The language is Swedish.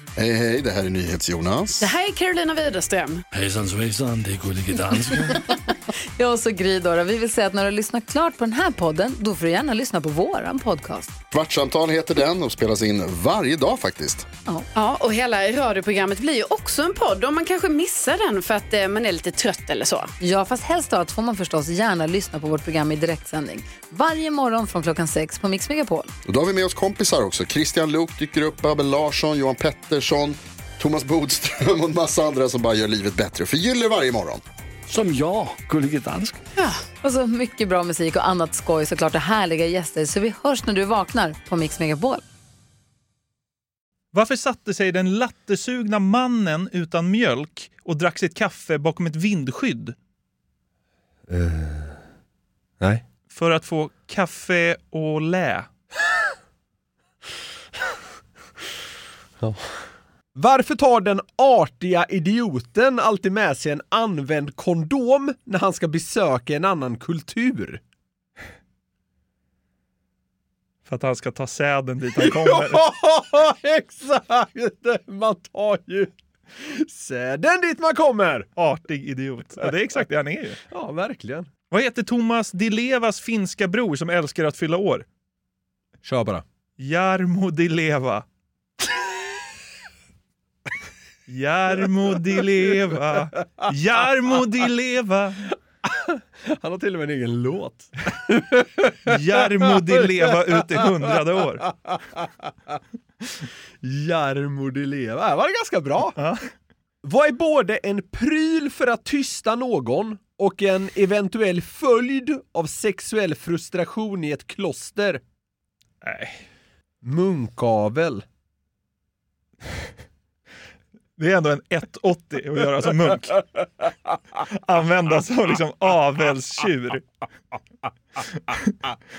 Eh, hej, det här är NyhetsJonas. Det här är Carolina Widerström. Hejsan svejsan, det är Gullige Dansken. Jag och så Gry Dora. Vi vill säga att när du har lyssnat klart på den här podden, då får du gärna lyssna på våran podcast. Kvartsamtal heter den och spelas in varje dag faktiskt. Ja, och hela radioprogrammet blir ju också en podd och man kanske missar den för att eh, man är lite trött eller så. Ja, fast helst av allt får man förstås gärna lyssna på vårt program i direktsändning. Varje morgon från klockan sex på Mix Megapol. Och då har vi med oss kompisar också. Christian Luuk dyker upp, Abel Larsson, Johan Pettersson, Thomas Bodström och en massa andra som bara gör livet bättre och förgyller varje morgon. Som jag, Gullige Dansken. Och så mycket bra musik och annat skoj såklart och härliga gäster. Så vi hörs när du vaknar på Mix Megapol. Varför satte sig den lattesugna mannen utan mjölk och drack sitt kaffe bakom ett vindskydd Nej. för att få kaffe och lä? Varför tar den artiga idioten alltid med sig en använd kondom när han ska besöka en annan kultur? För att han ska ta säden dit han kommer. Ja, exakt! Man tar ju säden dit man kommer! Artig idiot. Ja, det är exakt det han är ju. Ja, verkligen. Vad heter Thomas Di Levas finska bror som älskar att fylla år? Kör bara. Jarmo Di Leva. Jarmo Di Leva. Jarmo Di Leva. Han har till och med en egen låt. Jarmo Di Leva ut i hundrade år. Jarmo Di Leva. Det var ganska bra. Ja. Vad är både en pryl för att tysta någon och en eventuell följd av sexuell frustration i ett kloster? Nej. Munkavel. Det är ändå en 1,80 att göra som munk. Använda som liksom avelstjur.